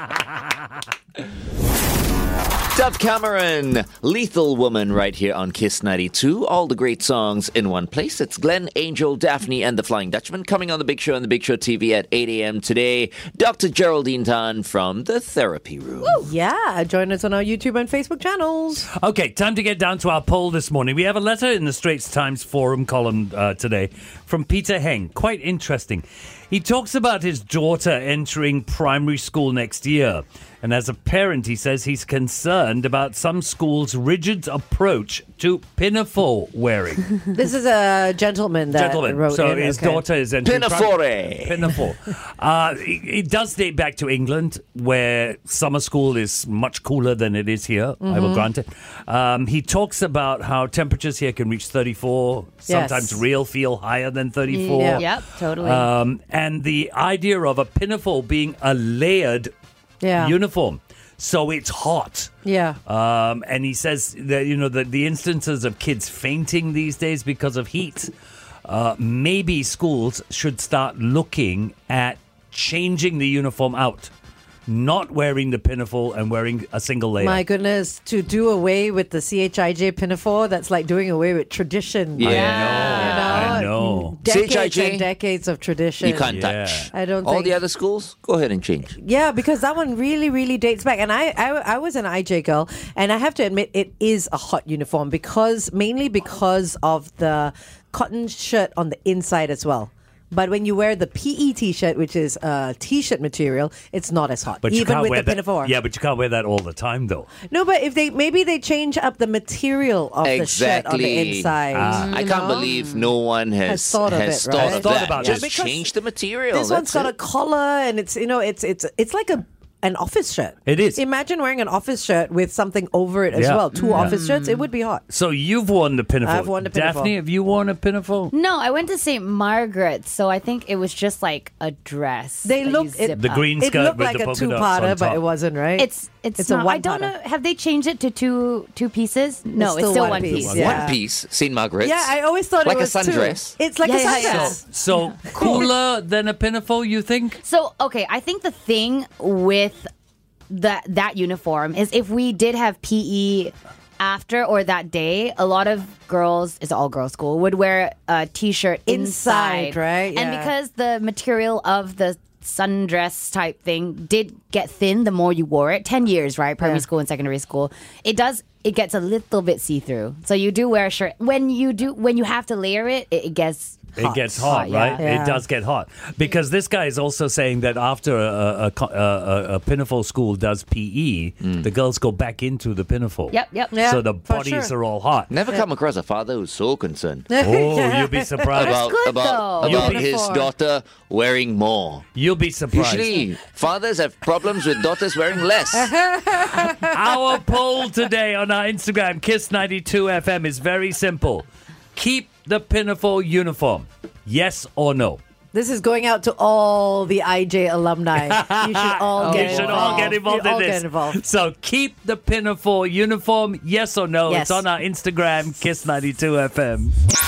Dove Cameron, Lethal Woman, right here on Kiss 92. All the great songs in one place. It's Glenn, Angel, Daphne, and the Flying Dutchman coming on The Big Show and The Big Show TV at 8 a.m. today. Dr. Geraldine Tan from The Therapy Room. Yeah, join us on our YouTube and Facebook channels. Okay, time to get down to our poll this morning. We have a letter in the Straits Times Forum column uh, today from Peter Heng. Quite interesting. He talks about his daughter entering primary school next year. And as a parent, he says he's concerned about some schools' rigid approach to pinafore wearing. This is a gentleman that Gentlemen, wrote so in. his Okay. daughter is entering prim- Pinafore. pinafore. Uh, it, it does date back to England, where summer school is much cooler than it is here. I Mm-hmm. will grant it. Um, he talks about how temperatures here can reach 34, sometimes Yes. real feel higher than 34. Yeah. Yep, totally. Um, and the idea of a pinafore being a layered Yeah. uniform. So it's hot. Yeah. Um, and he says that, you know, that the instances of kids fainting these days because of heat, uh, maybe schools should start looking at changing the uniform out, not wearing the pinafore and wearing a single layer. My goodness, to do away with the CHIJ pinafore, that's like doing away with tradition. Yeah. I know. Decades CHIJ? and decades of tradition. You can't Yeah. touch. I don't All think- the other schools, go ahead and change. Yeah, because that one really, really dates back. And I, I, I was an IJ girl, and I have to admit, it is a hot uniform because mainly because of the cotton shirt on the inside as well. But when you wear the PE T-shirt, which is a T-shirt material, it's not as hot, But you even can't with wear the pinafore. That. Yeah, but you can't wear that all the time, though. No, but if they maybe they change up the material of the shirt on the Exactly. Ah. inside. I can't believe no one has, Has thought of it, thought right? of Mm. Thought that. about it. Just Yeah, because change the material. This one's That's got it. a collar, and it's you know, it's it's it's like a an office shirt. It is. Imagine wearing an office shirt with something over it as Yeah. well. Two Yeah. Mm. office shirts, it would be hot. So you've worn the pinafore. I've worn the Daphne, pinafore. have you worn a pinafore? no, I went to St. Margaret's, so I think it was just like a dress. They that look- you it- zip The up. green It skirt looked with like the a polka two dots parter, on but top. it wasn't right. It's it's, It's a not. I don't one-parter. know. Have they changed it to two two pieces? No, it's still, one, piece. yeah. One piece, St. Margaret's. Yeah, I always thought like it was a two. sundress. It's like Yeah, a yeah, sundress. yeah. So cooler than a pinafore, you think? So okay, I think the thing with that that uniform is if we did have PE after or that day, a lot of girls, it's all girls school, would wear a t-shirt inside, Inside, right? And Yeah. because the material of the sundress type thing did get thin the more you wore it 10 years right primary school and secondary school it does it gets a little bit see-through so you do wear a shirt when you do when you have to layer it it, it gets It gets hot, Hot, yeah. right? Yeah. It does get hot because this guy is also saying that after a, a, a, a, a pinafore school does PE, the girls go back into the pinafore. Yep, yep. Yeah, so the for bodies sure. are all hot. Never come across a father who's so concerned Oh, you'll be surprised. about good, about, though. about You'll his daughter wearing more. you'll be surprised. Usually, fathers have problems with daughters wearing less. Uh-huh. Our poll today on our Instagram, Kiss92FM, is very simple. Keep the pinafore uniform. Yes or no? This is going out to all the IJ alumni. You should Oh, all get You should all get involved You in all this. get involved. So keep the pinafore uniform, yes or no? It's Yes. on our Instagram, Kiss92FM.